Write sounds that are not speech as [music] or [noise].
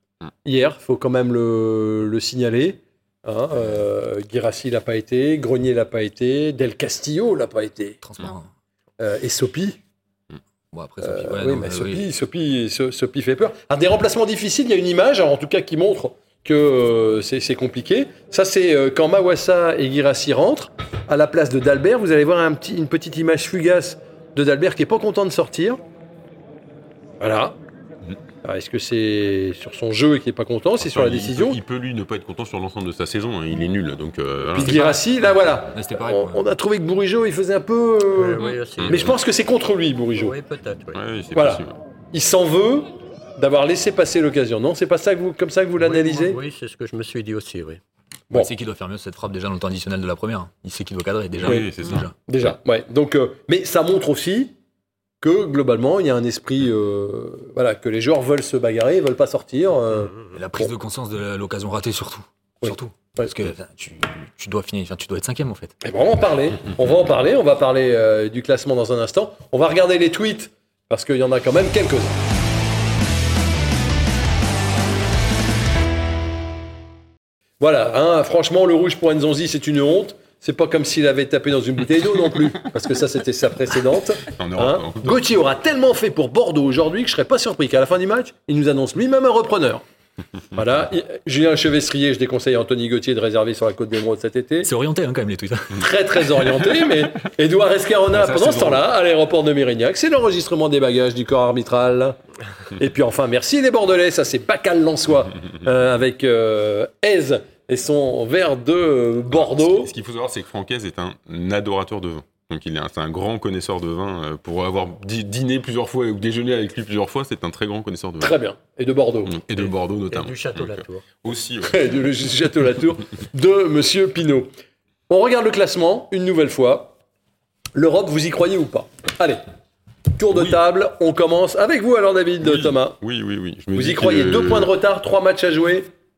Mm. Hier, il faut quand même le, le signaler. Hein, euh, Guirassi l'a pas été, Grenier l'a pas été, Del Castillo l'a pas été, transparent. euh, et Sopi. Bon, après, Euh, Sophie, ouais, oui, non, mais Sopi, oui. Sopi, So- Sopi fait peur. Alors, des remplacements difficiles, il y a une image, alors, en tout cas, qui montre que euh, c'est compliqué. Ça, c'est euh, quand Mawassa et Guirassi rentrent. À la place de Dalbert, vous allez voir un petit, une petite image fugace de Dalbert qui est pas content de sortir. Voilà. Est-ce que c'est sur son jeu et qui est pas content? C'est sur la il- décision? Il peut, lui, ne pas être content sur l'ensemble de sa saison. hein. Il est nul. Donc, euh, voilà. Puis Guirassi, là, voilà. Là, pareil. On, on a trouvé que Bourigeau, il faisait un peu... euh. Mais je pense que c'est contre lui, Bourigeau. Oui, peut-être. oui. Ouais, c'est Voilà. possible. Il s'en veut d'avoir laissé passer l'occasion. Non, c'est pas ça que vous, comme ça que vous l'analysez Oui, c'est ce que je me suis dit aussi, oui. Bon. Il sait qu'il doit faire mieux cette frappe déjà dans le temps additionnel de la première. Il sait qu'il doit cadrer déjà. Oui, c'est ça. Déjà. Déjà, ouais. Donc, euh, mais ça montre aussi que globalement, il y a un esprit, euh, voilà, que les joueurs veulent se bagarrer, veulent pas sortir. euh, la prise de conscience de l'occasion ratée surtout. Oui. Surtout. Ouais. Parce que tu, tu dois finir, tu dois être cinquième en fait. Et ben, on va en parler. On va en parler. On va parler euh, du classement dans un instant. On va regarder les tweets parce qu'il y en a quand même quelques-uns. Voilà, hein, franchement, le rouge pour Nzonzi, c'est une honte. C'est pas comme s'il avait tapé dans une bouteille d'eau non plus, parce que ça, c'était sa précédente. En Hein. Gauthier aura tellement fait pour Bordeaux aujourd'hui que je serais pas surpris qu'à la fin du match, il nous annonce lui-même un repreneur. [laughs] voilà. Il- Julien Chevestrier, je déconseille à Anthony Gauthier de réserver sur la Côte d'Émeraude cet été. C'est orienté hein, quand même les tweets. [laughs] Très très orienté, mais Edouard Escarona, Ça, pendant ce temps-là, à l'aéroport de Mérignac, c'est l'enregistrement des bagages du corps arbitral. Et puis enfin, merci les Bordelais, ça c'est Bacal Lançois, [laughs] euh, avec euh, Aise et son verre de Bordeaux. Ce qu'il faut savoir, c'est que Francaise est un adorateur de vin. Donc il est un, c'est un grand connaisseur de vin. euh, Pour avoir dîné plusieurs fois ou déjeuné avec lui plusieurs fois, c'est un très grand connaisseur de vin. Très bien. Et de Bordeaux. Mm. Et de Bordeaux Et notamment. du Château euh, Latour. Aussi, ouais. [laughs] Et de le Château Latour de Monsieur Pinault. On regarde le classement une nouvelle fois. L'Europe, vous y croyez ou pas? Allez, tour de Oui. table. On commence avec vous alors, David Oui. Thomas. Oui, oui, oui. Je me Vous dis y croyez que, Deux points de retard, trois matchs à jouer.